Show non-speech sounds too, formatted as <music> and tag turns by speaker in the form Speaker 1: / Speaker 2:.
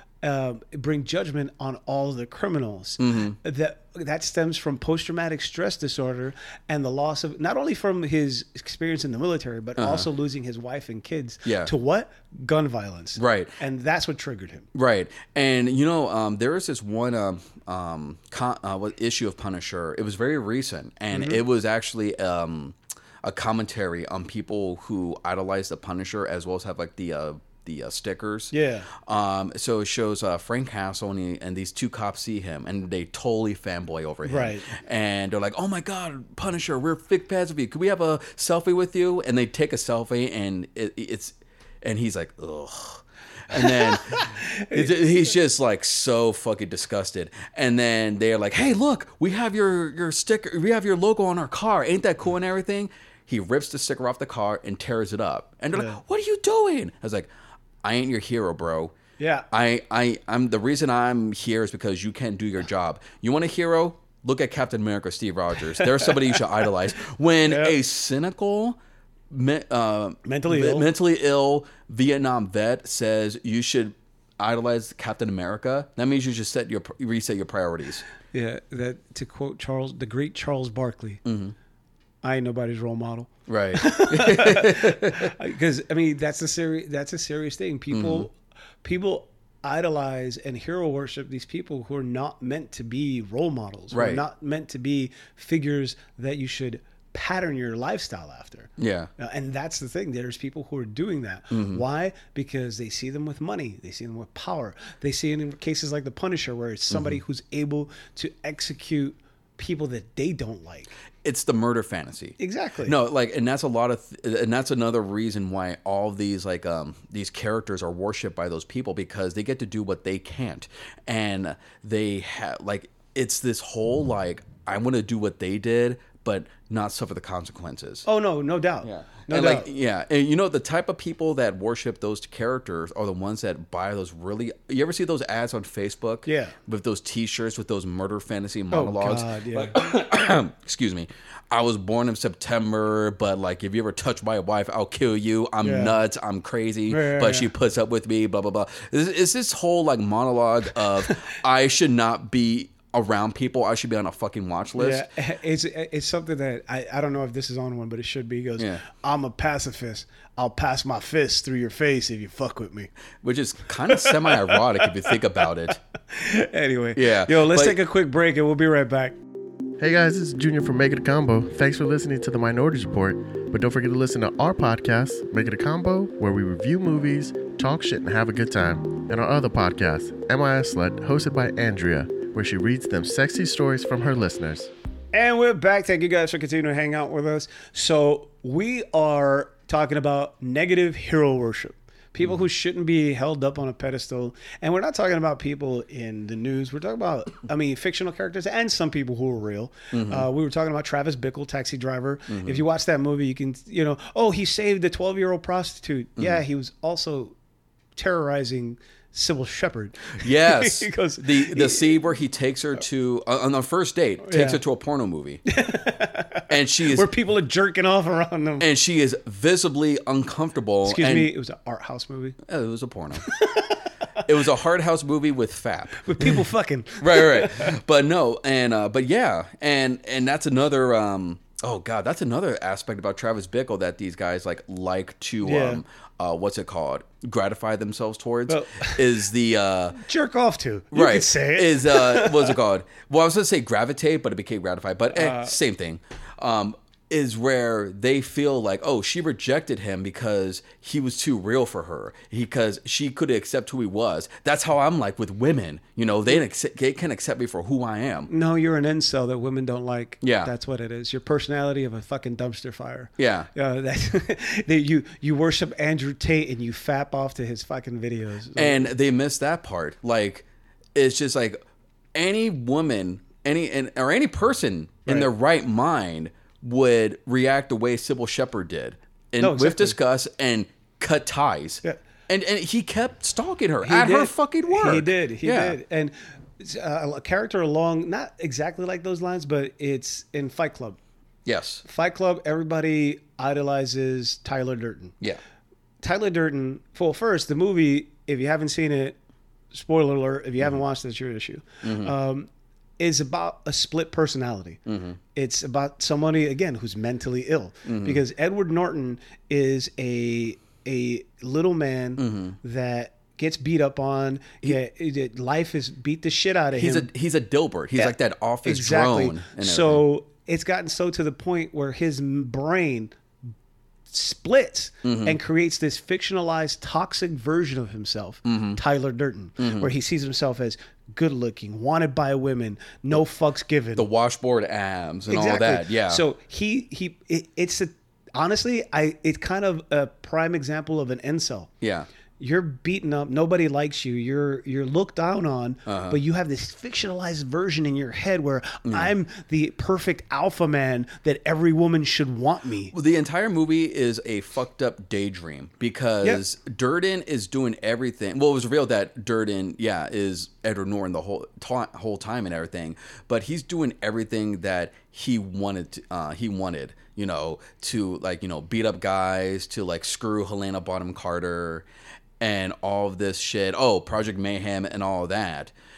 Speaker 1: Uh, bring judgment on all the criminals.
Speaker 2: Mm-hmm.
Speaker 1: That that stems from post traumatic stress disorder and the loss of not only from his experience in the military, but also losing his wife and kids
Speaker 2: Uh-huh. Yeah.
Speaker 1: to what gun violence,
Speaker 2: Right.
Speaker 1: And that's what triggered him.
Speaker 2: Right, and you know, um, there is this one um, um, con- uh, what- issue of Punisher. It was very recent, and
Speaker 1: Mm-hmm.
Speaker 2: it was actually um, a commentary on people who idolize the Punisher as well as have like the uh, the uh, stickers.
Speaker 1: Yeah.
Speaker 2: Um, so it shows uh, Frank Castle and, he, and these two cops see him and they totally fanboy over him.
Speaker 1: Right.
Speaker 2: And they're like, "Oh my God, Punisher, we're thick pads of you. Could we have a selfie with you?" And they take a selfie and it, it's and he's like, "Ugh."
Speaker 1: <laughs>
Speaker 2: And then it's- he's just like so fucking disgusted. And then they're like, "Hey, look, we have your your sticker. We have your logo on our car. Ain't that cool and everything?" He rips the sticker off the car and tears it up. And they're
Speaker 1: Yeah.
Speaker 2: like, "What are you doing?" I was like, "I ain't your hero, bro."
Speaker 1: Yeah.
Speaker 2: I, I, I'm the reason I'm here is because you can't do your job. You want a hero? Look at Captain America, Steve Rogers. There's somebody
Speaker 1: <laughs>
Speaker 2: you should idolize. When a cynical, me, uh,
Speaker 1: Mentally
Speaker 2: vi-
Speaker 1: ill.
Speaker 2: mentally ill Vietnam vet says you should idolize Captain America, that means you should set your reset your priorities.
Speaker 1: Yeah, that to quote Charles, the great Charles Barkley, I ain't nobody's role model.
Speaker 2: Right.
Speaker 1: Because I mean, that's a serious that's a serious thing. People, people idolize and hero worship these people who are not meant to be role models. who are
Speaker 2: Right.
Speaker 1: not meant to be figures that you should pattern your lifestyle after.
Speaker 2: <laughs> yeah.
Speaker 1: Uh, and that's the thing. There's people who are doing that.
Speaker 2: Mm-hmm.
Speaker 1: Why? Because they see them with money. They see them with power. They see it in cases like The Punisher, where it's somebody
Speaker 2: Mm-hmm.
Speaker 1: who's able to execute people that they don't like.
Speaker 2: It's the murder fantasy.
Speaker 1: Exactly.
Speaker 2: No, like, and that's a lot of, th- and that's another reason why all these like um these characters are worshipped by those people because they get to do what they can't, and they have like it's this whole like I want to do what they did, but not suffer the consequences.
Speaker 1: Oh no, no doubt.
Speaker 2: Yeah.
Speaker 1: No
Speaker 2: and like
Speaker 1: doubt.
Speaker 2: yeah, and you know the type of people that worship those characters are the ones that buy those really. You ever see those ads on Facebook?
Speaker 1: Yeah. Oh,
Speaker 2: with those T-shirts with those murder fantasy monologues.
Speaker 1: God, yeah.
Speaker 2: Like, <coughs> excuse me. I was born in September, but like if you ever touch my wife, I'll kill you. I'm
Speaker 1: Yeah.
Speaker 2: nuts. I'm crazy,
Speaker 1: Right, right,
Speaker 2: but
Speaker 1: right.
Speaker 2: she puts up with me. Blah blah blah. It's, it's this whole like monologue
Speaker 1: <laughs>
Speaker 2: of I should not be around people. I should be on a fucking watch list.
Speaker 1: yeah, <laughs> it's it's something that I, I don't know if this is on one, but it should be. He goes,
Speaker 2: Yeah.
Speaker 1: I'm a pacifist. I'll pass my fist through your face if you fuck with me. <laughs>
Speaker 2: which is kind of semi-ironic if you think about it.
Speaker 1: anyway,
Speaker 2: Yeah,
Speaker 1: Yo, let's
Speaker 2: but-
Speaker 1: take a quick break and we'll be right back.
Speaker 3: Hey guys, this is Junior from Make It a Combo. Thanks for listening to the Minority Report. But don't forget to listen to our podcast, Make It a Combo, where we review movies, talk shit, and have a good time. And our other podcast, MIS Slut, hosted by Andrea, where she reads them sexy stories from her listeners.
Speaker 1: And we're back. Thank you guys for continuing to hang out with us. So, we are talking about negative hero worship. People
Speaker 2: Mm-hmm.
Speaker 1: who shouldn't be held up on a pedestal. And we're not talking about people in the news. We're talking about, I mean, fictional characters and some people who are real.
Speaker 2: Mm-hmm.
Speaker 1: Uh, we were talking about Travis Bickle, Taxi Driver. If you watch that movie, you can, you know, oh, he saved a 12 year old prostitute.
Speaker 2: Mm-hmm.
Speaker 1: Yeah, he was also terrorizing Sybil
Speaker 2: <laughs>
Speaker 1: Shepherd. <laughs>
Speaker 2: Yes,
Speaker 1: He goes-
Speaker 2: the the scene where he takes her to uh, on the first date, takes
Speaker 1: Yeah.
Speaker 2: her to a
Speaker 1: <laughs>
Speaker 2: porno movie, and she is
Speaker 1: Where people are jerking off around them.
Speaker 2: and she is visibly uncomfortable.
Speaker 1: Excuse
Speaker 2: and-
Speaker 1: me, it was an art house movie.
Speaker 2: Oh, it was a porno. it was a hard house movie with fap.
Speaker 1: with
Speaker 2: <laughs>
Speaker 1: people fucking.
Speaker 2: right, right. right. But no, and uh, but yeah, and and that's another. Um, oh God, that's another aspect about Travis Bickle that these guys like like to.
Speaker 1: Yeah.
Speaker 2: Um, uh, what's it called? Gratify themselves towards
Speaker 1: Well-
Speaker 2: is the uh,
Speaker 1: Jerk off to. You
Speaker 2: right
Speaker 1: could say it.
Speaker 2: is
Speaker 1: <laughs>
Speaker 2: uh, what's it called? Well, I was gonna say gravitate, but it became gratify. But eh,
Speaker 1: Uh.
Speaker 2: same thing. Um, is where they feel like, oh, she rejected him because he was too real for her, because she could accept who he was. That's how I'm like with women. You know,
Speaker 1: Mm.
Speaker 2: they accept, they can accept me for who I am.
Speaker 1: no, you're an incel that women don't like.
Speaker 2: Yeah.
Speaker 1: that's what it is. Your personality of a fucking dumpster fire.
Speaker 2: Yeah.
Speaker 1: yeah. <laughs> That, that you you worship Andrew Tate and you fap off to his fucking videos.
Speaker 2: and they miss that part. Like it's just like any woman, any and or any person in their right mind would react the way Sybil Shepherd did, and
Speaker 1: No,
Speaker 2: with
Speaker 1: exactly.
Speaker 2: disgust and cut ties.
Speaker 1: Yeah.
Speaker 2: And and he kept stalking her
Speaker 1: He
Speaker 2: at her
Speaker 1: did.
Speaker 2: fucking work.
Speaker 1: He did. He
Speaker 2: Yeah.
Speaker 1: did. And uh, a character along not exactly like those lines, but it's in Fight Club.
Speaker 2: Yes.
Speaker 1: Fight Club. Everybody idolizes Tyler Durden.
Speaker 2: Yeah.
Speaker 1: Tyler Durden. Well, first the movie. If you haven't seen it, spoiler alert. If you
Speaker 2: Mm-hmm.
Speaker 1: haven't watched it, it's your issue. Um, is about a split personality.
Speaker 2: Mm-hmm.
Speaker 1: It's about somebody again who's mentally ill because Edward Norton is a a little man
Speaker 2: Mm-hmm.
Speaker 1: that gets beat up on. yeah, it- life is beat the shit out of
Speaker 2: He's
Speaker 1: him
Speaker 2: a he's a Dilbert. He's like that office drone. and everything.
Speaker 1: so it's gotten so to the point where his m- brain splits
Speaker 2: Mm-hmm.
Speaker 1: and creates this fictionalized toxic version of himself,
Speaker 2: Mm-hmm.
Speaker 1: Tyler Durden, where he sees himself as good looking, wanted by women, no fucks given.
Speaker 2: the washboard abs and all that. Yeah.
Speaker 1: So he he it, it's a honestly I it's kind of a prime example of an incel.
Speaker 2: yeah,
Speaker 1: You're beaten up. Nobody likes you. You're you're looked down on,
Speaker 2: Uh-huh.
Speaker 1: but you have this fictionalized version in your head where
Speaker 2: Mm.
Speaker 1: I'm the perfect alpha man that every woman should want me.
Speaker 2: Well, the entire movie is a fucked up daydream because Durden is doing everything. Well, it was revealed that Durden, yeah, is Edward Norton the whole ta- whole time and everything, but he's doing everything that he wanted. To, uh, he wanted, you know, to like you know beat up guys, to like screw Helena Bonham Carter, and all of this shit. Oh, Project Mayhem and all of that.